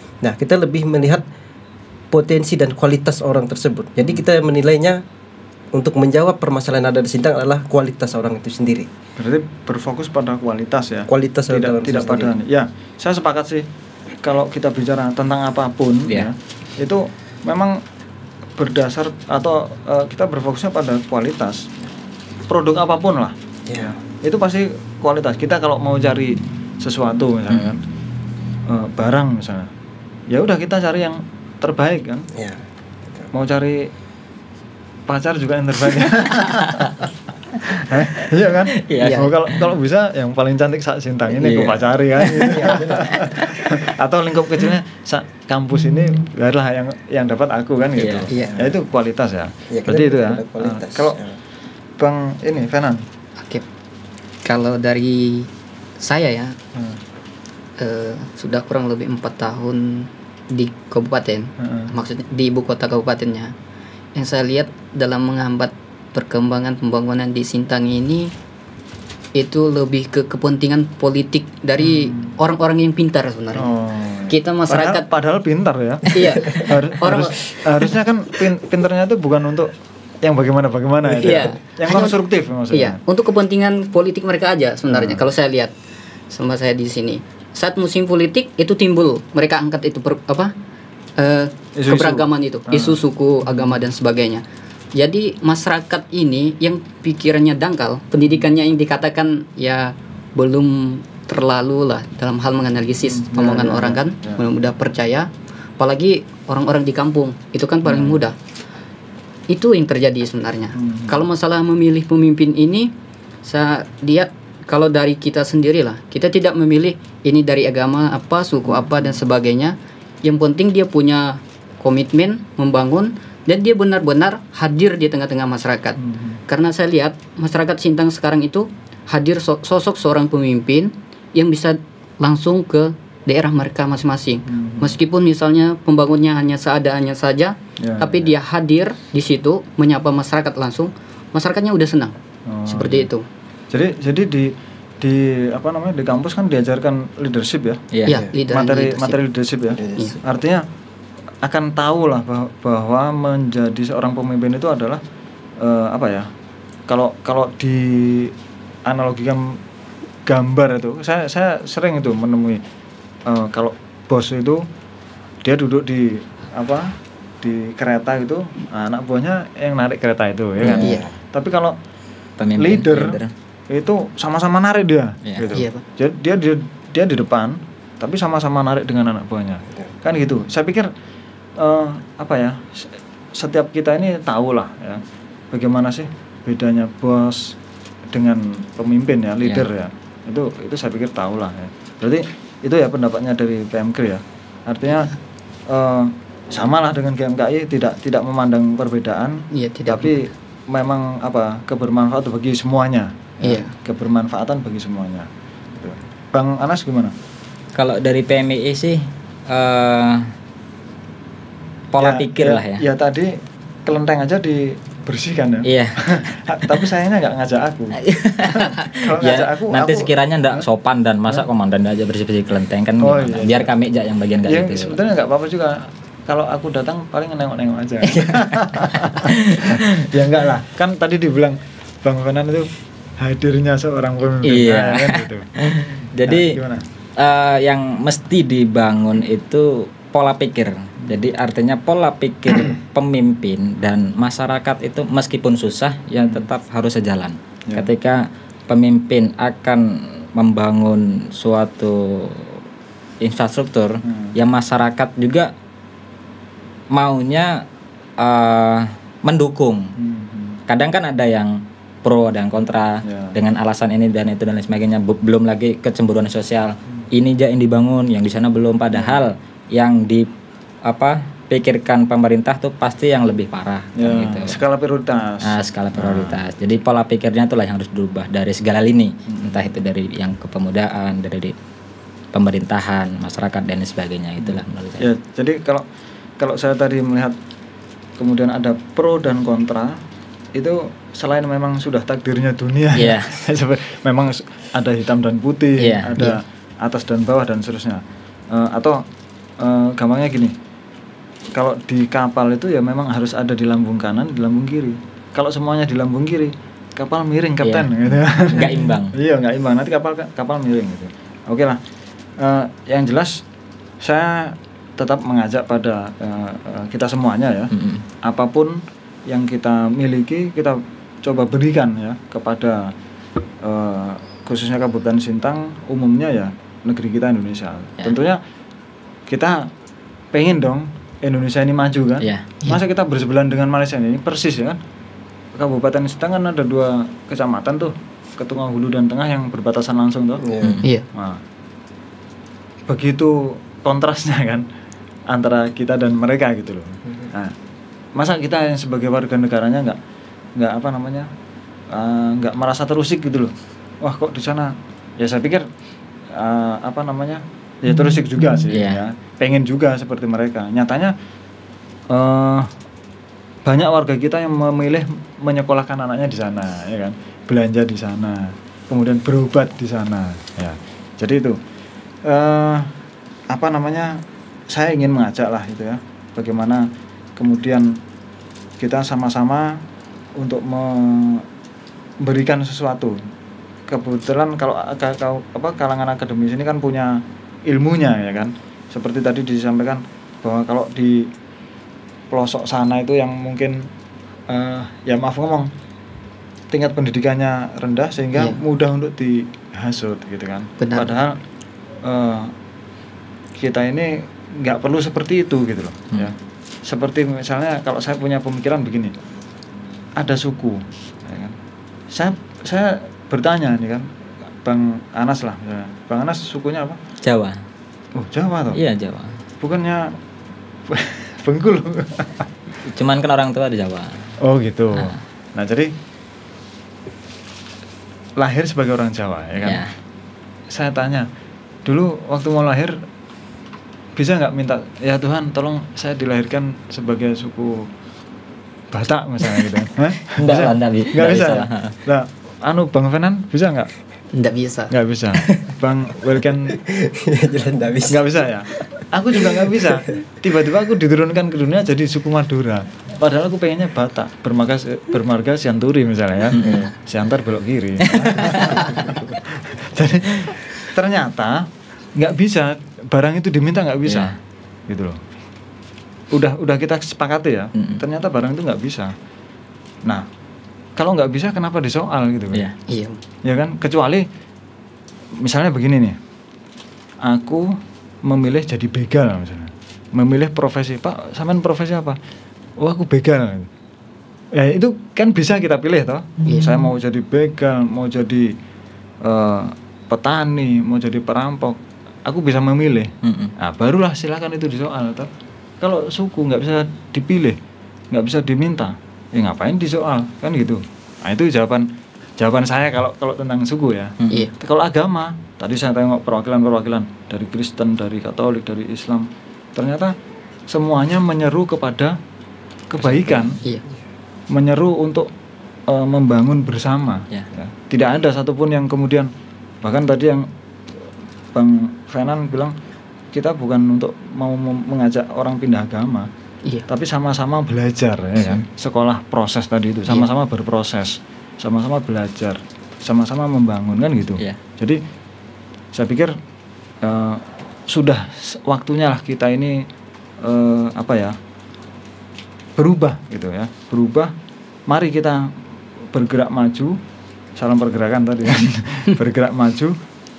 Nah, kita lebih melihat potensi dan kualitas orang tersebut. Jadi kita menilainya untuk menjawab permasalahan ada di Sintang adalah kualitas orang itu sendiri. Berarti berfokus pada kualitas ya. Kualitas tidak tidak pada sendiri. ya. Saya sepakat sih kalau kita bicara tentang apa pun Iya. ya. Itu memang berdasar atau eh, kita berfokusnya pada kualitas. Produk apa pun lah. Ya. Itu pasti kualitas. Kita kalau mau cari sesuatu misalnya kan, eh, barang misalnya. Ya udah kita cari yang terbaik kan. Ya. Mau cari pacar juga yang terbaik. Eh, iya kan? Iya. Oh, kalau kalau bisa yang paling cantik saat sintang ini Iya. gue pacari kan. gitu. Atau lingkup kecilnya sak kampus ini biarlah yang yang dapat aku kan gitu. Iya. Ya itu kualitas ya. Ya, Berarti itu ya. kualitas. Kalau Ya. Bang ini Venan. Oke. Kalau dari saya ya Hmm. eh, sudah kurang lebih empat tahun di kabupaten, Heeh. maksudnya di ibu kota kabupatennya. Yang saya lihat dalam menghambat perkembangan pembangunan di Sintang ini itu lebih ke kepentingan politik dari orang-orang yang pintar sebenarnya. Oh. Kita masyarakat padahal, padahal pintar ya. iya Har- Orang- harus- harusnya kan pin, pinternya itu bukan untuk yang bagaimana bagaimana itu. Iya. Yang konstruktif Iya, maksudnya. untuk kepentingan politik mereka aja sebenarnya Hmm. kalau saya lihat sama saya di sini. Saat musim politik itu timbul mereka angkat itu per- apa? eh, Isu-isu. keberagaman itu, Ah. isu suku, agama dan sebagainya. Jadi masyarakat ini yang pikirannya dangkal, pendidikannya yang dikatakan ya belum terlalu lah dalam hal menganalisis Hmm, omongan ya, ya, orang ya, kan ya. mudah percaya apalagi orang-orang di kampung itu kan paling Hmm. mudah itu yang terjadi sebenarnya Hmm. kalau masalah memilih pemimpin ini saya dia kalau dari kita sendiri lah kita tidak memilih ini dari agama apa suku apa dan sebagainya yang penting dia punya komitmen membangun dan dia benar-benar hadir di tengah-tengah masyarakat Hmm. karena saya lihat masyarakat Sintang sekarang itu hadir so- sosok seorang pemimpin yang bisa langsung ke daerah mereka masing-masing. Hmm. Meskipun misalnya pembangunnya hanya seadanya saja, Ya, tapi ya. dia hadir di situ menyapa masyarakat langsung, masyarakatnya udah senang. Oh, Seperti itu. Jadi jadi di di apa namanya di kampus kan diajarkan leadership ya. Iya. Ya, leader materi leadership. materi leadership ya. Yes. Artinya akan tahu lah bah- bahwa menjadi seorang pemimpin itu adalah eh, apa ya? Kalau kalau di analogikan gambar itu, saya saya sering itu menemui eh, kalau bos itu dia duduk di apa di kereta itu anak buahnya yang narik kereta itu ya kan. Iya. Tapi kalau Pemimpin, leader, leader. itu sama-sama narik dia Iya. gitu. Iya, Pak. Jadi dia dia dia di depan tapi sama-sama narik dengan anak buahnya. Iya. Kan gitu. Saya pikir eh, apa ya? se- Setiap kita ini tahu lah ya bagaimana sih bedanya bos dengan pemimpin ya, leader ya. Itu itu saya pikir tahu lah ya. Berarti itu ya pendapatnya dari PMK ya. Artinya eh, sama lah dengan GMKI tidak tidak memandang perbedaan Iya, tidak. tapi memang apa kebermanfaat bagi semuanya ya. Iya. kebermanfaatan bagi semuanya Gitu. bang Anas gimana Kalau dari PMI sih eh pola pikir lah ya. ya tadi kelenteng aja dibersihkan ya Iya. tapi sayangnya nggak ngajak aku kalau ngajak ya, aku nanti aku, sekiranya ndak sopan dan masa komandan aja bersih-bersih kelenteng kan Oh, gimana? iya, biar iya. kami aja yang bagian kayak ya gitu. sebetulnya nggak apa-apa juga kalau aku datang paling nengok-nengok aja ya enggak lah kan tadi dibilang bang Fenan itu hadirnya seorang pemimpin Iya. Nah, kan gitu. Jadi Nah, gimana? eh, yang mesti dibangun itu pola pikir. Jadi artinya pola pikir pemimpin dan masyarakat itu meskipun susah ya tetap harus sejalan. Ya. Ketika pemimpin akan membangun suatu infrastruktur, Hmm. ya masyarakat juga maunya eh, mendukung. Hmm. Kadang kan ada yang pro dan kontra Ya. dengan alasan ini dan itu dan lain sebagainya. Belum lagi kecemburuan sosial. Ini aja yang dibangun, yang di sana belum. Padahal yang di apa pikirkan pemerintah tuh pasti yang lebih parah kan ya, gitu. skala prioritas Nah, skala prioritas. Jadi pola pikirnya itulah yang harus dirubah dari segala lini, entah itu dari yang kepemudaan, dari di pemerintahan, masyarakat dan sebagainya. Itulah menurut saya. Ya, jadi kalau kalau saya tadi melihat kemudian ada pro dan kontra, itu selain memang sudah takdirnya dunia. Sepe- memang ada hitam dan putih, Iya, ada atas dan bawah dan seterusnya. Eh, atau eh, gampangnya gini, kalau di kapal itu ya memang harus ada di lambung kanan, di lambung kiri. Kalau semuanya di lambung kiri, kapal miring kapten, Iya. gitu. Nggak imbang. iya nggak imbang. Nanti kapal kapal miring gitu. Oke lah. Eh, yang jelas saya tetap mengajak pada eh, eh, kita semuanya ya Mm-mm. apa pun yang kita miliki kita coba berikan ya kepada eh, khususnya Kabupaten Sintang umumnya ya negeri kita Indonesia Ya. tentunya kita pengen dong Indonesia ini maju kan Ya. masa kita bersebelahan dengan Malaysia ini persis ya kan Kabupaten Sintang kan ada dua kecamatan tuh Ketunga Hulu dan Tengah yang berbatasan langsung tuh Iya. Hmm, Iya. Nah, begitu kontrasnya kan antara kita dan mereka gitu loh. Nah, masa kita yang sebagai warga negaranya nggak nggak apa namanya eh, nggak merasa terusik gitu loh. Wah kok di sana ya saya pikir eh, apa namanya ya terusik juga sih Iya. ya. Pengen juga seperti mereka. Nyatanya eh banyak warga kita yang memilih menyekolahkan anaknya di sana ya kan belanja di sana kemudian berobat di sana ya jadi itu eh apa namanya saya ingin mengajak lah itu ya bagaimana kemudian kita sama-sama untuk memberikan sesuatu kebetulan kalau ka- ka- apa kalangan akademis ini kan punya ilmunya ya kan seperti tadi disampaikan bahwa kalau di pelosok sana itu yang mungkin eh, ya maaf ngomong tingkat pendidikannya rendah sehingga Iya. mudah untuk hasut gitu kan Benar. padahal eh, kita ini nggak perlu seperti itu gitu loh Hmm. ya seperti misalnya kalau saya punya pemikiran begini ada suku ya kan saya saya bertanya nih kan bang Anas lah misalnya. bang Anas sukunya apa Jawa. Oh Jawa toh? Iya Jawa. Bukannya Bengkulu? Cuman kan orang tua di Jawa. Oh gitu. Ah. nah jadi lahir sebagai orang Jawa ya kan? Ya saya tanya dulu waktu mau lahir bisa nggak minta ya Tuhan tolong saya dilahirkan sebagai suku Batak misalnya gitu. Hah? Nggak Bisa? lah, nggak bi- Nggak nggak bisa. bisa lah. nah anu Bang Fenan bisa nggak Nggak bisa. nggak bisa. Bang Welken Jelas nggak bisa. nggak bisa ya? Aku juga nggak bisa. Tiba-tiba aku diturunkan ke dunia jadi suku Madura. Padahal aku pengennya Batak bermarga bermarga Sianturi misalnya ya. Siantar belok kiri. Jadi ternyata nggak bisa. Barang itu diminta nggak bisa. Gitu loh. Udah udah kita sepakati ya. Mm-mm. ternyata barang itu nggak bisa. Nah kalau nggak bisa kenapa disoal gitu kan Iya. Iya. ya kan? Kecuali misalnya begini nih. Aku memilih jadi begal misalnya. Memilih profesi pak sampean profesi apa? Oh aku begal. Ya itu kan bisa kita pilih toh. Iya. saya mau jadi begal mau jadi eh, petani mau jadi perampok aku bisa memilih. Mm-mm. nah barulah silakan itu disoal toh. Kalau suku nggak bisa dipilih nggak bisa diminta ya ngapain disoal kan gitu nah itu jawaban jawaban saya kalau kalau tentang suku ya Mm-mm. Iya. kalau agama tadi saya tengok perwakilan-perwakilan dari Kristen dari Katolik dari Islam ternyata semuanya menyeru kepada kebaikan Iya. menyeru untuk eh, membangun bersama Ya. Ya. tidak ada satupun yang kemudian bahkan tadi yang Bang Fenan bilang kita bukan untuk mau mengajak orang pindah agama Iya. tapi sama-sama belajar ya kan? Sekolah proses tadi itu sama-sama berproses sama-sama belajar sama-sama membangun kan gitu? Iya. jadi saya pikir eh, sudah waktunya lah kita ini eh, apa ya berubah gitu ya. Berubah mari kita bergerak maju salam pergerakan tadi kan bergerak maju